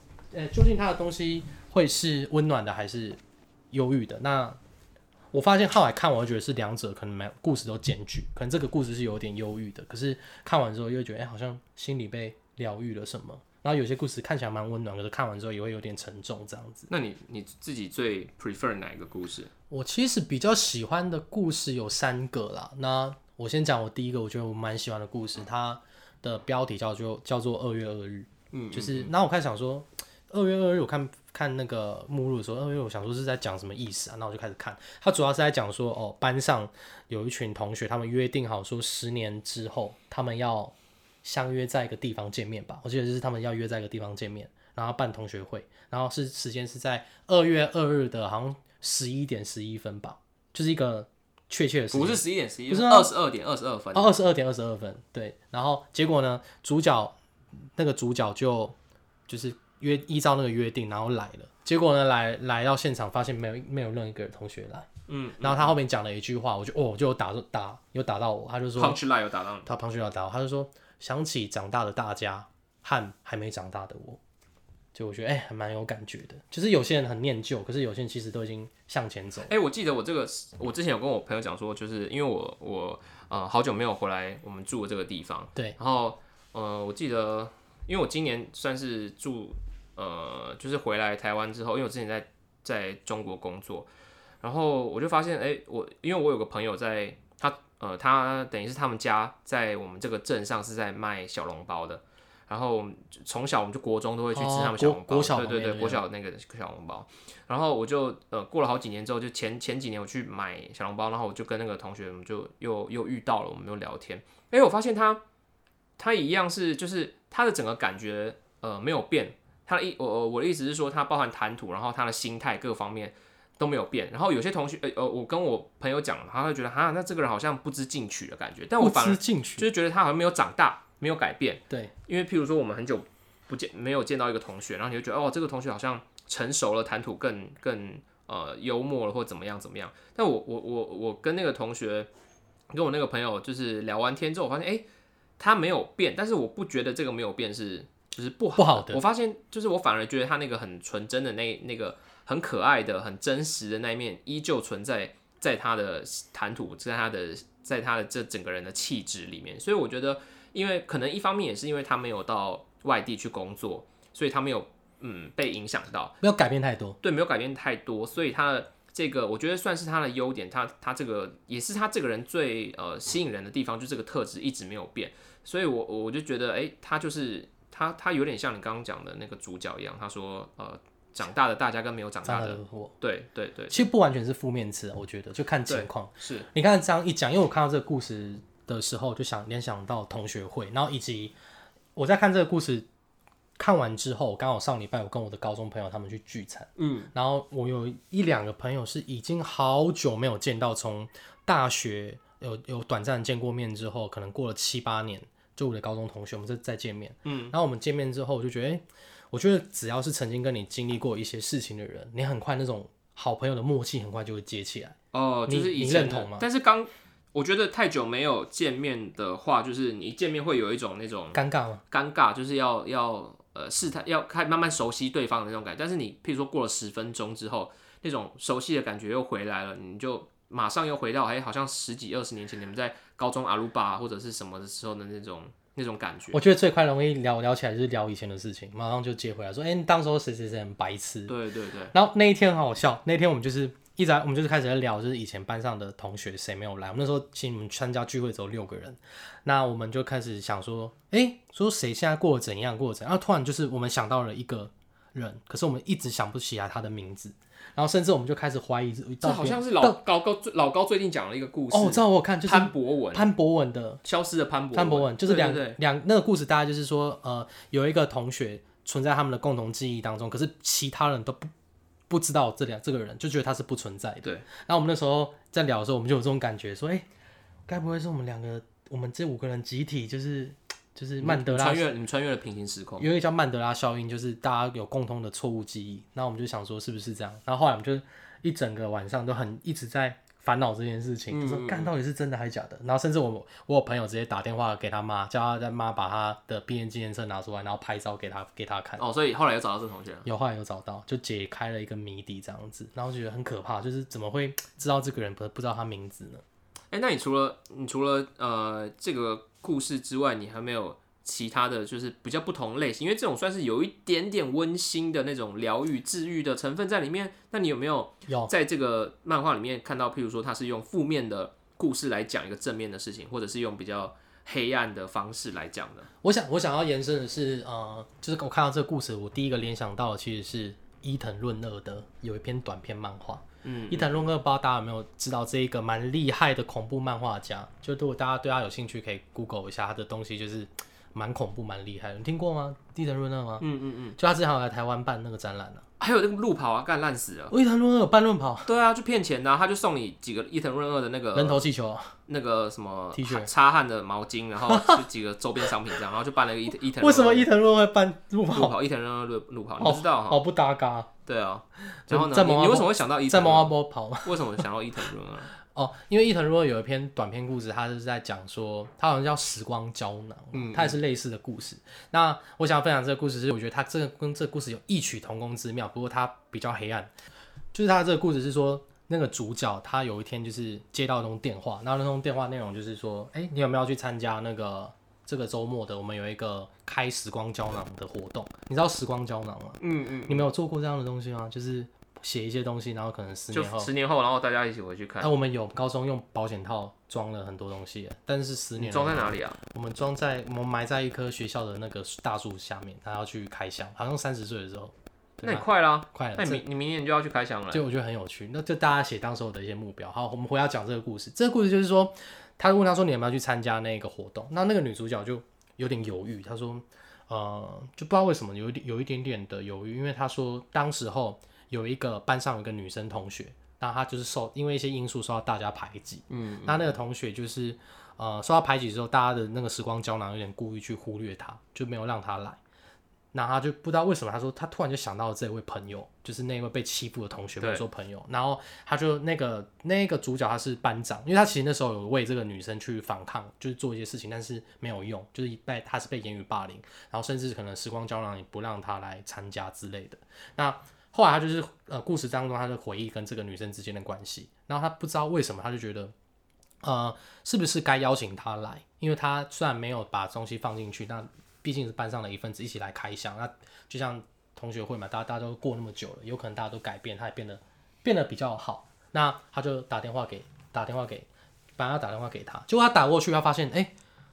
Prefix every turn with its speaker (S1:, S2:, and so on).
S1: 呃，究竟他的东西会是温暖的还是忧郁的？那我发现后来看，我会觉得是两者可能没故事都兼具，可能这个故事是有点忧郁的，可是看完之后又会觉得，哎、好像心里被疗愈了什么。然后有些故事看起来蛮温暖，可是看完之后也会有点沉重，这样子。
S2: 那你你自己最 prefer 哪一个故事？
S1: 我其实比较喜欢的故事有三个啦。那我先讲我第一个，我觉得我蛮喜欢的故事，它的标题叫做叫做《二月二日》。
S2: 嗯，
S1: 就是，那我开始想说，二月二日我看看那个目录的时候，二月我想说是在讲什么意思啊？那我就开始看，他主要是在讲说，哦，班上有一群同学，他们约定好说，十年之后他们要相约在一个地方见面吧。我记得就是他们要约在一个地方见面，然后办同学会，然后是时间是在二月二日的，好像十一点十一分吧，就是一个确切的时间
S2: 不是十一点十一，
S1: 不是啊
S2: 二十二点二十二分。
S1: 哦，二十二点二十二分，对。然后结果呢，主角那个主角就就是约依照那个约定，然后来了。结果呢，来来到现场，发现没有没有任何一个同学来。
S2: 嗯
S1: 然后他后面讲了一句话，我就哦，就有打中打有打到我，他就说
S2: ，punch line 有打到你，
S1: 他旁学要打我，他就说想起长大的大家和还没长大的我，就我觉得哎、还蛮有感觉的。就是有些人很念旧，可是有些人其实都已经向前走。
S2: 哎、我记得我这个，我之前有跟我朋友讲说，就是因为我我呃好久没有回来我们住的这个地方，
S1: 对，
S2: 然后呃我记得，因为我今年算是住呃就是回来台湾之后，因为我之前在在中国工作，然后我就发现，哎、我因为我有个朋友在他呃他等于是他们家在我们这个镇上是在卖小笼包的。然后我们就从小我们就国中都会去吃
S1: 哦
S2: 他们小笼包，
S1: 国国小
S2: 对对
S1: 旁
S2: 对，
S1: 边
S2: 国小那个小笼包。然后我就呃过了好几年之后，就前前几年我去买小笼包，然后我就跟那个同学，我们就又又遇到了，我们又聊天。哎，我发现他他一样是就是他的整个感觉呃没有变，他的意我我我的意思是说，他包含谈吐，然后他的心态各方面都没有变。然后有些同学呃呃，我跟我朋友讲，他会觉得哈，那这个人好像不知进取的感觉，但我
S1: 不
S2: 反而
S1: 知进取。
S2: 就是觉得他好像没有长大，没有改变。
S1: 对，
S2: 因为譬如说我们很久不见，没有见到一个同学，然后你就觉得哦，这个同学好像成熟了，谈吐更更呃幽默了，或怎么样怎么样。但我我我我跟那个同学，跟我那个朋友就是聊完天之后，我发现哎、诶他没有变，但是我不觉得这个没有变是就是不好
S1: 不好的
S2: 我发现就是我反而觉得他那个很纯真的那那个很可爱的、很真实的那一面依旧存在在他的谈吐，在他的在他的这整个人的气质里面。所以我觉得，因为可能一方面也是因为他没有到外地去工作，所以他没有嗯被影响到。
S1: 没有改变太多。
S2: 对，没有改变太多，所以他的这个我觉得算是他的优点，他他这个也是他这个人最呃吸引人的地方，就这个特质一直没有变，所以我我我就觉得，哎，他就是他他有点像你刚刚讲的那个主角一样，他说呃长大的大家跟没有长大
S1: 长大
S2: 的，
S1: 的我，
S2: 对对对，
S1: 其实不完全是负面词，啊我觉得就看情况。
S2: 是
S1: 你看这样一讲，因为我看到这个故事的时候，就想联想到同学会，然后以及我在看这个故事看完之后，刚好上礼拜我跟我的高中朋友他们去聚餐，
S2: 嗯，
S1: 然后我有一两个朋友是已经好久没有见到，从大学有有短暂见过面之后，可能过了七八年，就我的高中同学，我们再再见面，嗯，然后我们见面之后，我就觉得，哎、我觉得只要是曾经跟你经历过一些事情的人，你很快那种好朋友的默契很快就会接起来。
S2: 哦，就
S1: 你
S2: 是以
S1: 你
S2: 前
S1: 认
S2: 的
S1: 同吗
S2: 但是刚我觉得太久没有见面的话，就是你一见面会有一种那种
S1: 尴尬吗？
S2: 尴尬，就是要要呃试探，要开慢慢熟悉对方的那种感觉。但是你譬如说过了十分钟之后，那种熟悉的感觉又回来了，你就马上又回到哎、好像十几二十年前你们在高中阿鲁巴或者是什么的时候的那种那种感觉。
S1: 我觉得最快容易聊聊起来就是聊以前的事情，马上就接回来说，哎、你当时候谁谁谁很白痴。
S2: 对对对，
S1: 然后那一天很好笑，那天我们就是一直在我们就是开始在聊，就是以前班上的同学谁没有来。我们那时候其实我们参加聚会只有六个人，那我们就开始想说，哎、说谁现在过得怎样，过得怎样。然后突然就是我们想到了一个人，可是我们一直想不起来他的名字，然后甚至我们就开始怀疑，
S2: 这
S1: 到底
S2: 好像是老高高最老高最近讲了一个故事，
S1: 哦，我知道我有看就是
S2: 潘博文
S1: 潘博文的
S2: 消失的潘博
S1: 潘博文，就是
S2: 对
S1: 两
S2: 对对
S1: 两那个故事，大家就是说，呃，有一个同学存在他们的共同记忆当中，可是其他人都不不知道这两这个人，就觉得他是不存在的。
S2: 对，
S1: 然后我们那时候在聊的时候，我们就有这种感觉，说，哎、该不会是我们两个，我们这五个人集体就是就是曼德
S2: 你
S1: 拉
S2: 穿越，你穿越了平行时空，
S1: 有一个叫曼德拉效应，就是大家有共通的错误记忆。那我们就想说是不是这样？然后后来我们就一整个晚上都很一直在烦恼这件事情，
S2: 嗯
S1: 就说干到底是真的还是假的？然后甚至我我有朋友直接打电话给他妈，叫他他妈把他的毕业纪念册拿出来，然后拍照给他给他看。
S2: 哦，所以后来又找到这个同学了，
S1: 有后来有找到，就解开了一个谜底这样子，然后觉得很可怕，就是怎么会知道这个人不不知道他名字呢？
S2: 哎、那你除了你除了呃这个故事之外，你还没有其他的就是比较不同类型？因为这种算是有一点点温馨的那种疗愈、治愈的成分在里面。那你有没有
S1: 有
S2: 在这个漫画里面看到，譬如说它是用负面的故事来讲一个正面的事情，或者是用比较黑暗的方式来讲的？
S1: 我想我想要延伸的是，呃，就是我看到这个故事，我第一个联想到的其实是伊藤润二的有一篇短篇漫画。
S2: 嗯，
S1: 伊藤润二不知道大家有没有知道这一个蛮厉害的恐怖漫画家？就如果大家对他有兴趣，可以 Google 一下他的东西，就是蛮恐怖、蛮厉害的。你听过吗？伊藤润二吗？
S2: 嗯嗯嗯，
S1: 就他之前有来台湾办那个展览呢、
S2: 还有那个路跑啊，干烂死了。
S1: 啊。哦伊藤润二有办论跑、
S2: 对啊，就骗钱的、啊，他就送你几个伊藤润二的那个
S1: 人头气球啊，
S2: 那个什么
S1: T 恤
S2: 汗擦汗的毛巾，然后就几个周边商品这样，然后就办了一个伊藤
S1: 为什么
S2: 一
S1: 伊藤润二会办路跑？
S2: 路跑伊藤润二路路跑？你不知道哈？
S1: 好不搭嘎，
S2: 对啊，然后呢？
S1: 在
S2: 你
S1: 蒙阿
S2: 你
S1: 波
S2: 为什么会想到伊
S1: 在
S2: 藤
S1: 猫
S2: 润
S1: 花
S2: 二？
S1: 波跑吗？
S2: 为什么想到伊藤润啊二？
S1: 哦，因为伊藤润二有一篇短篇故事，他就是在讲说，他好像叫《时光胶囊》，哦
S2: 嗯
S1: 它也是类似的故事。那我想要分享这个故事是，我觉得它这个跟这个故事有异曲同工之妙，不过它比较黑暗。就是他这个故事是说，那个主角他有一天就是接到一通电话，然后那通电话内容就是说，哎、你有没有去参加那个这个周末的我们有一个开时光胶囊的活动？你知道时光胶囊吗？
S2: 嗯嗯，
S1: 你们有做过这样的东西吗？就是写一些东西，然后可能嗯十
S2: 就
S1: 年后。哦
S2: 十年后，然后大家一起回去看
S1: 那、。我们有高中用保险套装了很多东西，但是十
S2: 你
S1: 年
S2: 装在
S1: 了
S2: 哪里啊？
S1: 我们装在我们埋在一棵学校的那个大树下面，他要去开箱，好像三十岁的时候，
S2: 那
S1: 对
S2: 你
S1: 吧？
S2: 快啦！
S1: 快了，
S2: 那你
S1: 这
S2: 明你明年就要去开箱了。
S1: 就我觉得很有趣。那就大家写当时候的一些目标。好，我们回到讲这个故事。这个故事就是说，他问他说你有没有去参加那个活动？那那个女主角就有点犹豫，她说，呃，就不知道为什么有一点有一点点的犹豫，因为她说当时候有一个班上有一个女生同学，那她就是受因为一些因素受到大家排挤。
S2: 嗯，
S1: 那那个同学就是呃受到排挤之后，大家的那个时光胶囊有点故意去忽略他，就没有让他来。那他就不知道为什么，他说他突然就想到了这位朋友，就是那位被欺负的同学，
S2: 对
S1: 或者说朋友。然后他就那个那个主角他是班长，因为他其实那时候有为这个女生去反抗，就是做一些事情，但是没有用，就是被他是被言语霸凌，然后甚至可能时光胶囊也不让他来参加之类的。那后来他就是呃故事当中他的回忆跟这个女生之间的关系，然后他不知道为什么他就觉得，呃，是不是该邀请她来？因为她虽然没有把东西放进去，那毕竟是班上的一份子，一起来开箱。那就像同学会嘛，大家大家都过那么久了，有可能大家都改变，他也变得变得比较好。那他就打电话给打电话给，本来要打电话给他，结果他打过去，他发现哎、